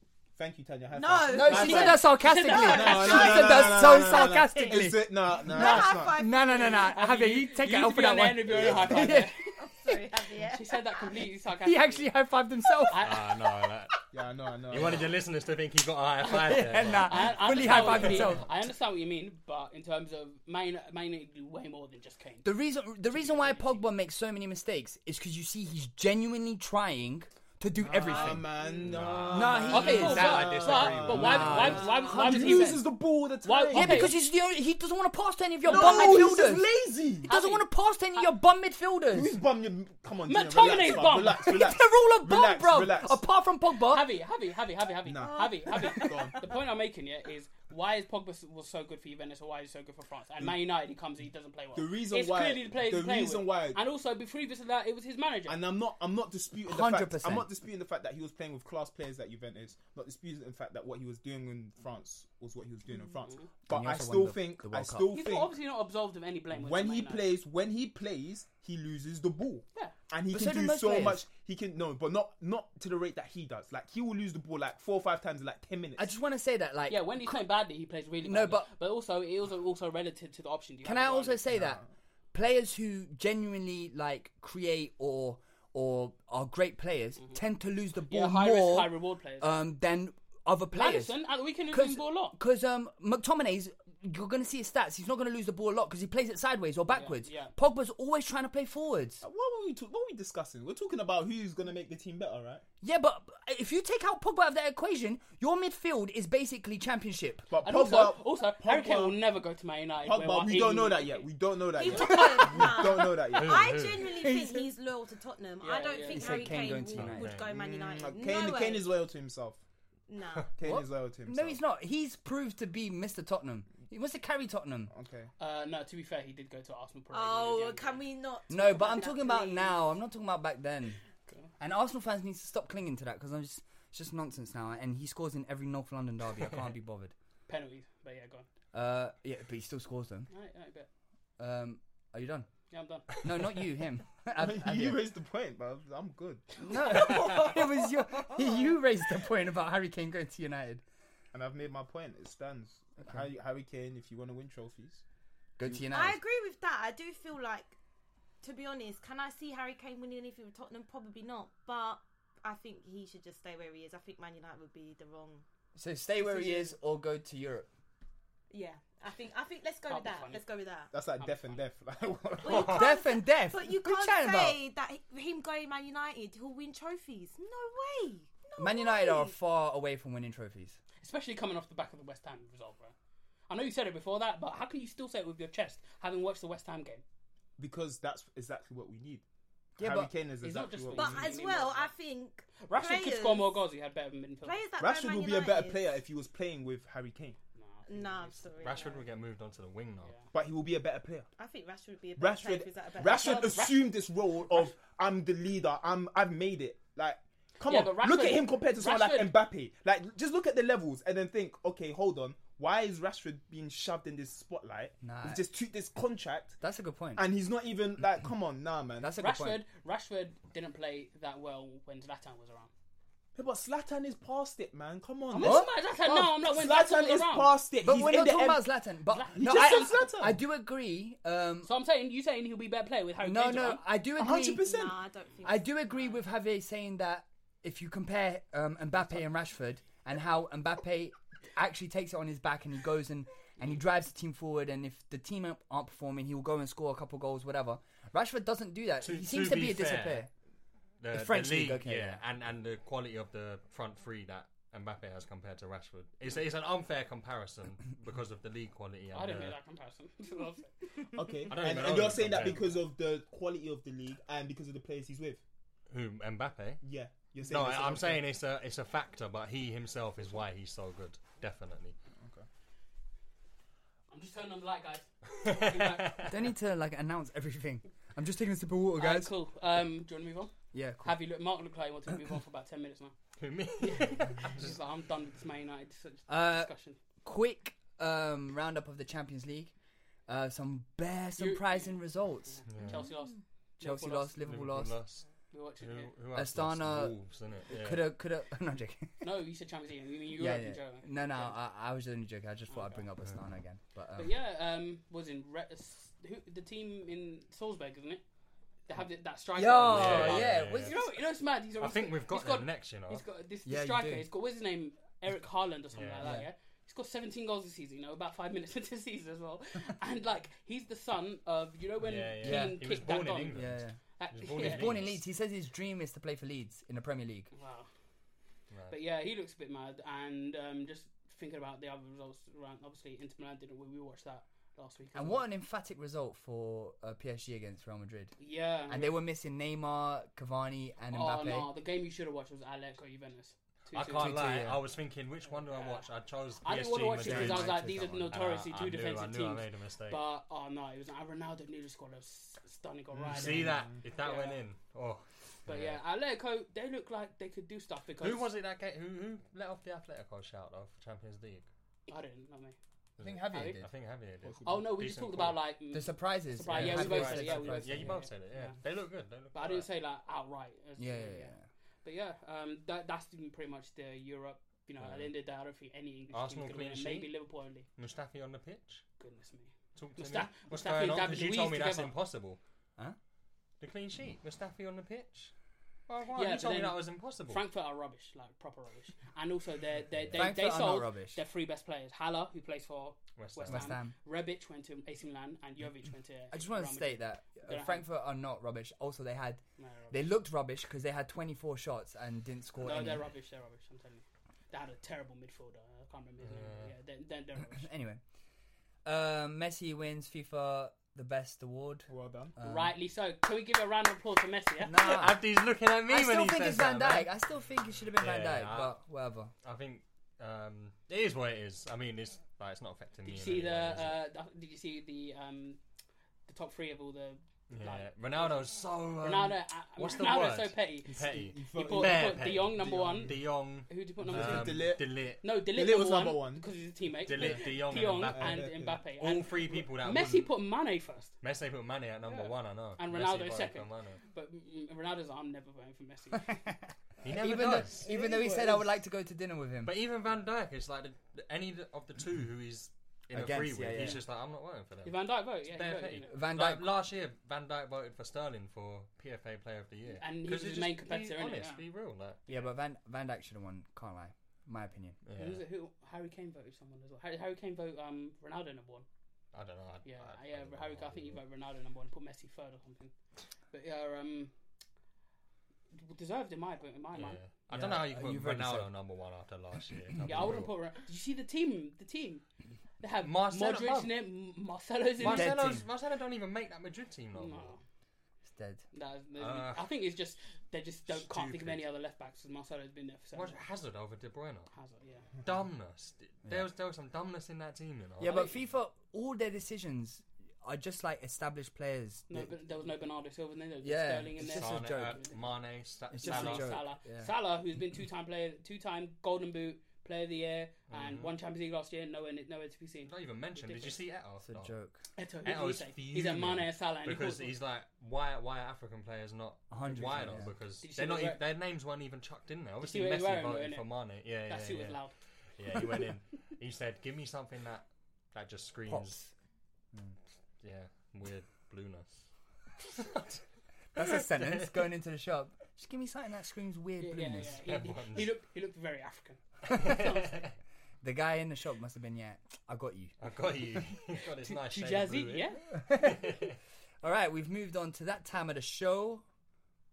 Thank you, Tanya. High No. five. no? High She five. said that sarcastically. She No, no, no, said that so sarcastically. Is it? No, no, No, it's not. No, no, no, no. Javier, you take it You out used to for be on that the end one. of your own high five. Yeah. Sorry, Javier. She said that completely sarcastically. He actually high fived himself. Ah, no, that- Yeah, no, no. you wanted your listeners to think he got a high five there. but- nah. I, I Fully understand high-fived what you mean. himself. I understand what you mean, but in terms of Man Man United do way more than just Kane. The reason the reason why Pogba makes so many mistakes is because you see he's genuinely trying to do Ah, everything. man, no. No, he Okay, is. cool. That I but, disagree but, with. but why, why, why, why, was He he loses then? the ball all the time. Why- yeah, okay. because he's the only, he doesn't want to pass to any of your bum no, he's midfielders. just He lazy. doesn't want to pass to any of your bum midfielders. Who's bum? You come on, McTominay's Gina, relax, man. bum. Relax, They're relax. all a bum, relax, bro. Relax. Apart from Pogba, Javi, Javi, Javi, Javi, Javi, Nah. Javi, Javi. Go on. The point I'm making here is why is Pogba s- was so good for Juventus or why is he so good for France? And Man United, he comes and he doesn't play well. The reason it's why- clearly the players the he's playing reason with. why- and also before previous to that, it was his manager. And I'm not. I'm not disputing the fact. 100%. I'm not disputing the fact that he was playing with class players at Juventus. Not disputing the fact that what he was doing in France was what he was doing in France. But Mm. he I also still won the- think. the I World Cup. still He's not- think. obviously not absolved of any blame. with when Man he United. plays, when he plays, he loses the ball. Yeah. And he But can so do do most so players. much. He can no, but not not to the rate that he does. Like he will lose the ball like four or five times in like ten minutes. I just want to say that, like, Yeah, when he's playing badly, he plays really badly. No, but- but also it also also relative to the option. You Can have I as well. also say that players who genuinely like create or or are great players tend to lose the ball Yeah, high risk, more high reward players. um, than Madison at the weekend was losing ball a lot. Because um, McTominay's, you're going to see his stats. He's not going to lose the ball a lot because he plays it sideways or backwards. yeah. Oh. Pogba's always trying to play forwards. What were we? Talk- what were we discussing? We're talking about who's gonna make the team better, right? Yeah, but if you take out Pogba out of that equation, your midfield is basically championship. But And also, also Harry Kane will never go to Man United. where Pogba, we're we don't aiming- know that yet. We don't know that He yet. will go. we don't know that yet. I genuinely think he's loyal to Tottenham. I don't think Harry Kane Kane, going will- to United. would go Man United. Mm. Kane, no way. Kane is loyal to himself. Nah. Kane What? is loyal to himself. No, he's not. He's proved to be Mr. Tottenham. He wants to carry Tottenham. Okay. Uh, no, to be fair, he did go to Arsenal. Probably when he Oh, was can younger. we not? No, talk but I'm that, talking about please? now. I'm not talking about back then. And Arsenal fans need to stop clinging to that because I'm just it's just nonsense now. And he scores in every North London derby. I can't be bothered. penalties? But yeah, go on. Uh, yeah, but he still scores them. All right, all right, bet. Um, are you done? Yeah, I'm done. No, not you. Him. Ad- you Adia. raised the point, but I'm good. no, it was your. You raised the point about Harry Kane going to United. And I've made my point. It stands. Harry, Harry Kane, if you want to win trophies, Go to I United. agree with that. I do feel like, to be honest, can I see Harry Kane winning anything with Tottenham? Probably not. But I think he should just stay where he is. I think Man United would be the wrong. So stay where he is or go to Europe. Yeah, I think. I think. Let's go with That'd be that. funny. Let's go with that. that's like death and death. Like, what- But you can't Oh, Death say- and death. But you What are you can't chatting about? say that him going Man United, he'll win trophies. No way. No Man United are way. far away from winning trophies. Especially coming off the back of the West Ham result, bro. I know you said it before that, but how can you still say it with your chest, having watched the West Ham game? because that's exactly what we need. Yeah, Harry but Kane is he's not exactly just what But we Mm. need. as well, I think Rashford could players- score more goals. He had better midfield. Players that go Rashford Man will be a better United- player if he was playing with Harry Kane, No, I'm sorry. Rashford no. will get moved onto the wing now. but he will be a better player. I think Rashford would be a better player. Rashford, if he's at a better Rashford Rash- assumed this role of I'm the leader. I'm I've made it. Like, come Yeah, on, but Rashford- look at him compared to someone Rashford- like Mbappe. Like, just look at the levels and then think, okay, hold on, why is Rashford being shoved in this spotlight? Nah. He's just took this contract, That's a good point. and he's not even like, come on, nah, man. That's a good Rashford, point. Rashford didn't play that well when Zlatan was around. Yeah, but Slatan is past it, man. Come on, I'm man. not talking about Zlatan now. I'm not when Zlatan Zlatan was is around. past it. But he's we're in not the talking M- about Zlatan. But Zlatan- You no, just I, said Zlatan. I do agree. Um, So I'm saying you saying he'll be better player with Harry no, Kane. no, I do agree. 100%. No, I don't think. I do agree with Javier saying that if you compare um, Mbappe and Rashford and how Mbappe actually takes it on his back and he goes and, and he drives the team forward and if the team aren't- aren't performing he will go and score a couple goals whatever. Rashford doesn't do that. To- he seems to to be, be a disappear. fair, The, The French league, okay, yeah. yeah, and and the quality of the front three that Mbappe has compared to Rashford. It's, it's an unfair comparison because of the league quality. And uh, I didn't the- do that comparison. Okay, I don't and, even and know you're him saying that compared. because of the quality of the league and because of the players he's with. Who Mbappe? Yeah, you're saying. No, the same I, I'm thing. saying it's a it's a factor, but he himself is why he's so good. Definitely. I'm just turning on the light, guys. I'll be back. Don't need to like announce everything. I'm just taking a sip of water, Alright, guys. cool. Um, do you want to move on? Yeah, cool. Have you look? Mark looked like he wanted to move on for about ten minutes now. Who me? He's just like, I'm done with this Man United dis- Uh, discussion. quick um, roundup of the Champions League. Uh, some bare surprising results. Chelsea lost. Chelsea Liverpool lost, Liverpool, lost. We watched it. here. Who, who else Astana- lost? Wolves, innit? Yeah. Could have, could have. No, I'm joking. No, you said Champions League. You mean yeah, Europe yeah. in general? No, no, I, I was only joking. I just thought I'd bring up Astana again. But, um, But yeah, um, was in Re- s- who, the team in Salzburg, isn't it? They have the, that striker. Yo, Yeah, yeah, yeah, yeah. was- You know, you know, it's mad. He's I already- think we've got he's got them next, you know. He's got this, this Yeah, you striker. do. He's got what's his name, Eric Haaland or something Yeah. like that. Yeah. he's got 17 goals this season. You know, about five minutes into the season as well. and like, he's the son of you know when Yeah, yeah. Keane Yeah. kicked He was that born in goal. England. yeah, yeah. That- He was born in yeah. Born in Leeds. Leeds, he says his dream is to play for Leeds in the Premier League. Wow. But yeah, he looks a bit mad. And um, just thinking about the other results around, obviously Inter Milan didn't. win. We watched that last week. as And well. what an emphatic result for uh, PSG against Real Madrid. Yeah. And they were missing Neymar, Cavani, and Mm-hmm. Oh Mbappe. no, the game you should have watched was Alec or Juventus. Two, I two. can't two, lie. yeah. I was thinking, which one do I watch? I chose. PSG, I didn't want to watch it Madrid, because I was like, these are United, notoriously and I- two I knew- defensive I knew I teams. made a mistake. But oh no, it was like Ronaldo nearly scored a s- stunning Mm. goal right. See in. that? If that Mm. Yeah. went in, oh. But yeah, Atletico, they look like they could do stuff because Who was it that ga- who who let off the Atletico shout though for Champions League? I don't know. Me. I think Javier I- did. I think Javier did. Oh no, we just Decent talked call. about like, mm, The surprises. Surprise, yeah, we Javier both said said it, yeah, we both surprises, Yeah, you both said it. Yeah, they look good. They look but I alright. didn't say like outright. as- Yeah, yeah, yeah. But yeah, um, that that's been pretty much the Europe. You know, at the end of the day, I don't think any English Arsenal team could win. clean it. Maybe sheet. Liverpool only. Mustafi on the pitch. Goodness me. Talk to Musta- me. What's Mustafi going and on? David Because you Luiz told me that's together. impossible. Huh? The clean sheet. Mustafi on the pitch. Oh, why? Mm. Yeah, you but told me then- that was impossible. Frankfurt are rubbish, like proper rubbish. And also, they're, they they Frankfurt they are not sold rubbish. their three best players. Haller, who plays for West West, Ham. Ham. West Ham. Rebic went to AC Milan, and Jovic went to. I just want Real to Madrid. state that They uh, don't Frankfurt are not rubbish. Also, they had No, they're they looked rubbish because they had 24 shots and didn't score No, any. they're rubbish. They're rubbish. I'm telling you, they had a terrible midfielder. I can't remember his name. Yeah, they're, they're, they're rubbish. Anyway, um, Messi wins FIFA the best award. Um, Well done. Uh, Rightly so. Can we give a round of applause to Messi? Yeah? Nah, Ah, Abdi's looking at me I when still he think says it's Van that, man. Dijk. I still think it should have been Van Yeah, Dijk, I- but whatever. I think um, it is what it is. I mean, it's like, it's not affecting Did me. you in see any the, way, is it? uh, the? Did you see the um, the top three of all the? yeah, Like, Ronaldo's so um, Ronaldo. uh, what's the Ronaldo's word? so petty. petty. You voted- put, Meh you put De petty. Jong number one. De Jong, Who did you put number um, two? De Ligt. Ligt. No, De De Ligt Ligt was number, number one one. because he's a teammate. De Ligt, De Jong, Pion and Mbappe. and Mbappe. All And three people that Messi wouldn't- put Mane first, Messi put Mane at number Yeah. one. I know. and Messi Ronaldo voted for second. Mane. But mm, Ronaldo's like, I'm never voting for Messi. He never Uh, even though, does. even though he said I would like to go to dinner with him. But even Van Dijk, it's like the, the- any of the two who he's in a Against, free yeah, with, yeah. he's just like, I'm not voting for them. Did Van Dijk vote? Yeah, he Bare voted, petty. didn't he? Van Like, Dijk, last year, Van Dijk voted for Sterling for PFA Player of the Year, And he was 'Cause it's the main just- competitor, Be innit? honest, Yeah. be real, like. yeah, but Van Van Dijk should have won. Can't lie, my opinion. Yeah. Who was it? Who Harry Kane voted someone as well. Harry, Harry Kane voted um, Ronaldo number one. I don't know. Uh, I, Yeah, I, yeah. don't know Harry, how I think he he voted Ronaldo number one. Put Messi third or something. But yeah, um, deserved in my in my Yeah. mind. I Yeah, don't know how you uh, put you've already Ronaldo said- number one after last year. Yeah, I wouldn't put. Ron- Did you see the team? The team. They have Marcelo Modric in it. M- Marcelo's in it. Dead Marcelo's, team. Marcelo don't even make that Madrid team no more. It's dead. No, no, Uh, I think it's just they just don't can't think of stupid. any other left backs because Marcelo's been there for so Watch long. Hazard over De Bruyne. Mm-hmm. Hazard, yeah. Dumbness. There was there was some dumbness in that team, you know. Yeah, but FIFA, all their decisions are just like established players. No, that- but there was no Bernardo Silva in there. There was Yeah, Sterling in it's there. just a Sane, joke. uh, Mane, Sa- It's just a Salah, Salah. joke. Salah, yeah. Salah, who's been two-time player, two-time Golden Boot Player of the Year, Mm-hmm. and one Champions League last year. Nowhere, nowhere to be seen. Not even mentioned. Did you see Eto? it's a joke. Eto, who Eto'o's did he say? He's a Mane fuming and Salah, and he because calls them. he's like, why why are African players not? 100%, Why not? yeah. Because Did you see they're not what he even, wear- their names weren't even chucked in there. Obviously, see what he Messi wearing, voted innit? for Mane. Yeah, yeah, That suit yeah. was loud. Yeah, he went in. He said, "Give me something that that just screams, Pops. yeah, weird blueness." That's a sentence going into the shop. Just give me something that screams weird Yeah, yeah, blueness. yeah. He, Everyone's- he, he looked, he looked very African. The guy in the shop must have been, yeah, I got you. I got you. You've got this Too nice too shade jazzy, blue, eh? yeah. All right, we've moved on to that time of the show.